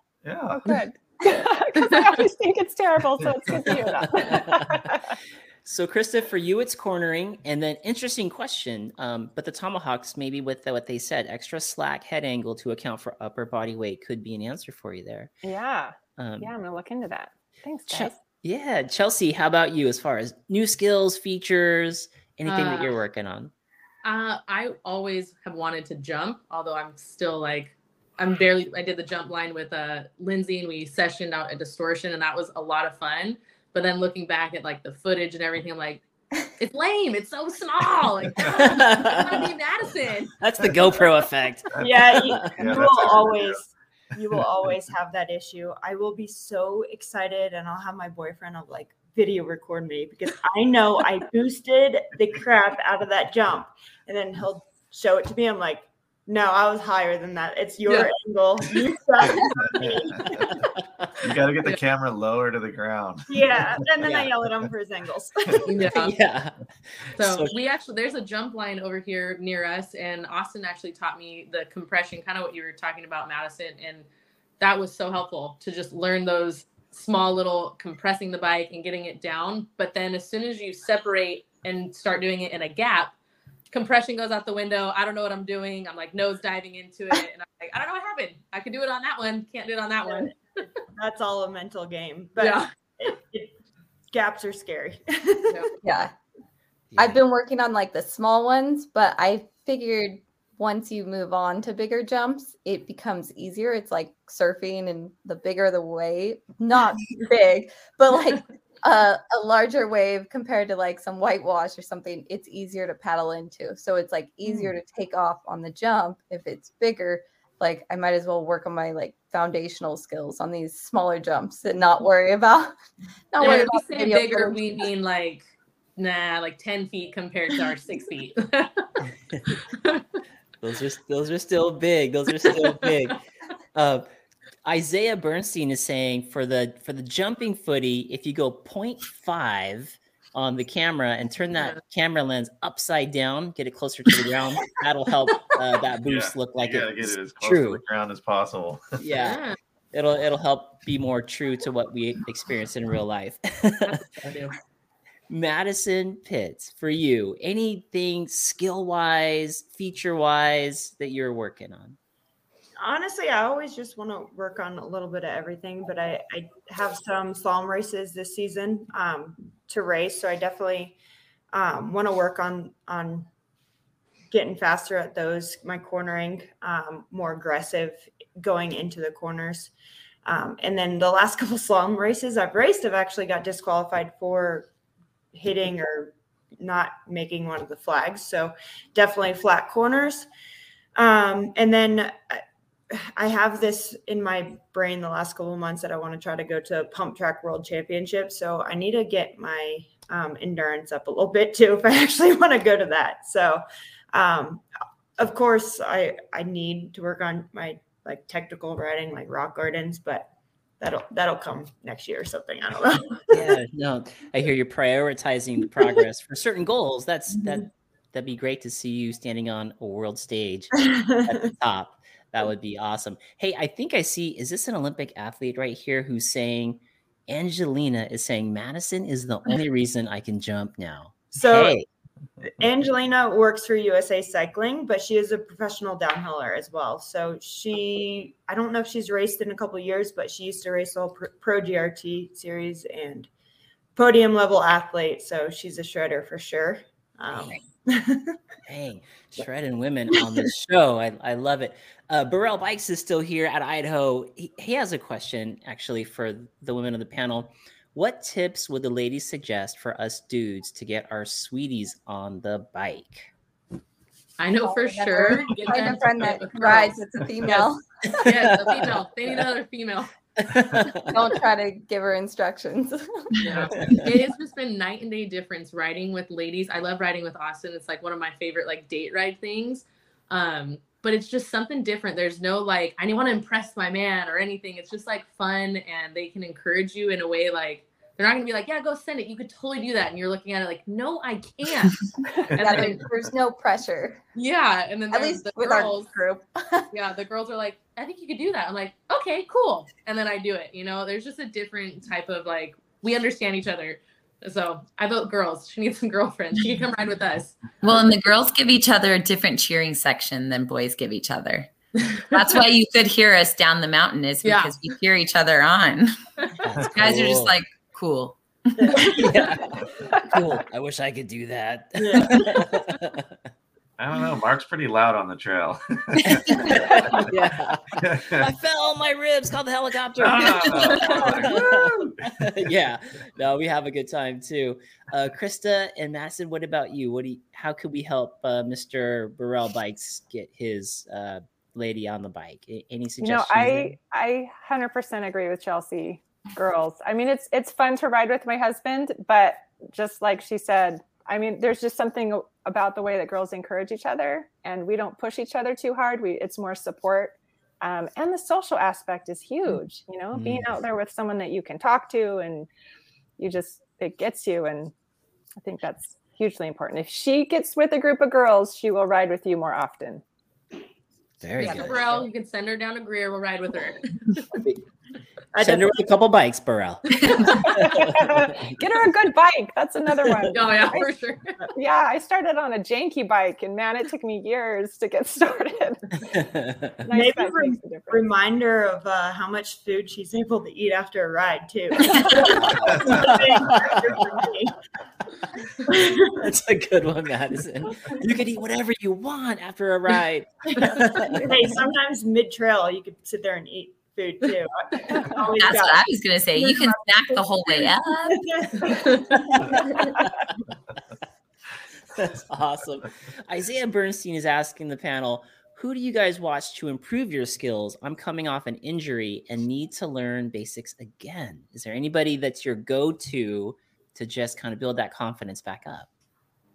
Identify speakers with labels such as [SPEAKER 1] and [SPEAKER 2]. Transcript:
[SPEAKER 1] Yeah.
[SPEAKER 2] Oh, good. Because I always think it's terrible, so it's good to hear that.
[SPEAKER 3] So, Krista, for you, it's cornering, and then interesting question. Um, but the tomahawks, maybe with what they said, extra slack head angle to account for upper body weight could be an answer for you there.
[SPEAKER 2] yeah,
[SPEAKER 3] Um,
[SPEAKER 2] yeah, I'm gonna look into that. Thanks,
[SPEAKER 3] Ch-
[SPEAKER 2] guys.
[SPEAKER 3] yeah, Chelsea, how about you as far as new skills, features, anything that
[SPEAKER 4] Uh,
[SPEAKER 3] you're working on?
[SPEAKER 4] Uh, I always have wanted to jump, although I'm still like, I'm barely. I did the jump line with uh Lindsey, and we sessioned out at Distortion, and that was a lot of fun. But then looking back at like the footage and everything, I'm like, it's lame. It's so small. Like, I want to be Madison.
[SPEAKER 3] That's the GoPro effect.
[SPEAKER 5] yeah, you,
[SPEAKER 1] Yeah,
[SPEAKER 5] you will always you will always have that issue. I will be so excited and I'll have my boyfriend of like video record me because I know I boosted the crap out of that jump. And then he'll show it to me. I'm like, no, I was higher than that. It's your
[SPEAKER 4] Yeah.
[SPEAKER 5] angle. You suck.
[SPEAKER 1] You got to get the camera lower to the ground.
[SPEAKER 5] yeah. And then I yell at him for his angles.
[SPEAKER 4] Yeah.
[SPEAKER 3] yeah.
[SPEAKER 4] So,
[SPEAKER 3] So-
[SPEAKER 4] we actually there's a jump line over here near us, and Austin actually taught me the compression, kind of what you were talking about, Madison, and that was so helpful to just learn those small little compressing the bike and getting it down. But then as soon as you separate and start doing it in a gap, compression goes out the window. I don't know what I'm doing. I'm like nose diving into it, and I'm like, I don't know what happened. I can do it on that one, can't do it on that one.
[SPEAKER 5] That's all a mental game. But
[SPEAKER 4] Yeah.
[SPEAKER 5] it, it, gaps are scary.
[SPEAKER 6] Yeah. I've been working on like the small ones, but I figured once you move on to bigger jumps, it becomes easier. It's like surfing, and the bigger the wave, not big, but like a, a larger wave compared to like some whitewash or something, it's easier to paddle into. So it's like easier
[SPEAKER 7] Mm.
[SPEAKER 6] to take off on the jump if it's bigger. Like I might as well work on my like foundational skills on these smaller jumps and not worry about not worry
[SPEAKER 4] we
[SPEAKER 6] about
[SPEAKER 4] bigger,
[SPEAKER 6] footage.
[SPEAKER 4] we mean like nah, like ten feet compared to our six feet.
[SPEAKER 3] Those are those are still big. Those are still big. Uh, Isaiah Bernstein is saying for the for the jumping footy, if you go 0.5 on the camera and turn that camera lens upside down, get it closer to the ground, that'll help uh, that boost look like
[SPEAKER 1] you gotta
[SPEAKER 3] it's
[SPEAKER 1] get it as close to
[SPEAKER 3] true.
[SPEAKER 1] the ground as possible.
[SPEAKER 3] Yeah, it'll it'll help be more true to what we experience in real life. Madison Pitts, for you, anything skill wise, feature wise that you're working on?
[SPEAKER 5] honestly, I always just want to work on a little bit of everything, but I, I have some slalom races this season um, to race, so I definitely um, want to work on on getting faster at those. My cornering um, more aggressive going into the corners, um, and then the last couple slalom races I've raced, I've actually got disqualified for hitting or not making one of the flags. So definitely flat corners. Um, and then I- have this in my brain the last couple months that I want to try to go to pump track world championship. So I need to get my um, endurance up a little bit too if I actually want to go to that. So, um, of course, I I need to work on my like technical riding, like rock gardens, but that'll that'll come next year or something. I don't know.
[SPEAKER 3] yeah, no, I hear you're prioritizing the progress for certain goals. That's that. Mm-hmm. That'd be great to see you standing on a world stage at the top. That would be awesome. Hey, I think I see. Is this an Olympic athlete right here who's saying? Angelina is saying Madison is the only reason I can jump now.
[SPEAKER 5] So
[SPEAKER 3] Hey,
[SPEAKER 5] Angelina works for USA Cycling, but she is a professional downhiller as well. So she, I don't know if she's raced in a couple of years, but she used to race the whole Pro, GRT series and podium level athlete. So she's a shredder for sure. Um,
[SPEAKER 3] Dang, shredding women on the show. I, I love it. Uh, Burrell Bikes is still here at Idaho. He, he has a question actually for the women of the panel. What tips would the ladies suggest for us dudes to get our sweeties on the bike?
[SPEAKER 4] I know for sure. Get
[SPEAKER 6] Find
[SPEAKER 4] them
[SPEAKER 6] a friend that rides
[SPEAKER 4] girls.
[SPEAKER 6] with a female.
[SPEAKER 4] Yes, a female. They need another female.
[SPEAKER 6] Don't try to give her instructions.
[SPEAKER 4] Yeah. it has just been night and day difference riding with ladies. I love riding with Austin. It's like one of my favorite like date ride things. Um, but it's just something different. There's no like I didn't want to impress my man or anything. It's just like fun and they can encourage you in a way like they're not gonna be like, yeah, go send it. You could totally do that. And you're looking at it like, no, I can't. and
[SPEAKER 6] Yeah,
[SPEAKER 4] then,
[SPEAKER 6] there's no pressure.
[SPEAKER 4] yeah, and then
[SPEAKER 6] At
[SPEAKER 4] there's
[SPEAKER 6] least
[SPEAKER 4] the
[SPEAKER 6] with
[SPEAKER 4] girls.
[SPEAKER 6] our group.
[SPEAKER 4] yeah, the girls are like, I think you could do that. I'm like, okay, cool. And then I do it. You know, there's just a different type of like, we understand each other. So I vote girls. She needs some girlfriends. She can come ride with us.
[SPEAKER 8] Well, and the girls give each other a different cheering section than boys give each other. That's why you could hear us down the mountain is
[SPEAKER 4] Yeah.
[SPEAKER 8] because we cheer each other on.
[SPEAKER 3] That's
[SPEAKER 8] Guys are just like, cool.
[SPEAKER 3] Yeah. cool. I wish I could do that.
[SPEAKER 1] I don't know. Mark's pretty loud on the trail.
[SPEAKER 3] yeah. I fell. on My ribs. called the helicopter. yeah. No, we have a good time too. Uh, Krista and Madison, what about you? What do you, how could we help uh, Mr. Burrell Bikes get his uh, lady on the bike? A- Any
[SPEAKER 2] you know i i 100% agree with chelsea girls i mean it's it's fun to ride with my husband but just like she said i mean there's just something about the way that girls encourage each other and we don't push each other too hard we it's more support um, and the social aspect is huge you know being out there with someone that you can talk to and you just it gets you and i think that's hugely important if she gets with a group of girls she will ride with you more often
[SPEAKER 3] Very
[SPEAKER 4] Yeah,
[SPEAKER 3] good.
[SPEAKER 4] Burrell, you can send her down to Greer. We'll ride with her.
[SPEAKER 5] I
[SPEAKER 3] Send her with a couple bikes, Burrell.
[SPEAKER 2] get her a good bike that's another one
[SPEAKER 4] Oh yeah, for sure.
[SPEAKER 2] yeah i started on a janky bike and man it took me years to get started Nice
[SPEAKER 5] Maybe
[SPEAKER 2] bike
[SPEAKER 5] rem-
[SPEAKER 2] a
[SPEAKER 5] reminder of uh, how much food she's able to eat after a ride too.
[SPEAKER 3] That's a good one, Madison. You can eat whatever you want after a ride.
[SPEAKER 5] hey, sometimes mid trail you could sit there and eat food too.
[SPEAKER 8] That's what I was gonna say. You can snack the whole way up.
[SPEAKER 3] That's awesome. Isaiah Bernstein is asking the panel, who do you guys watch to improve your skills? I'm coming off an injury and need to learn basics again. Is there anybody that's your go-to to just kind of build that confidence back up?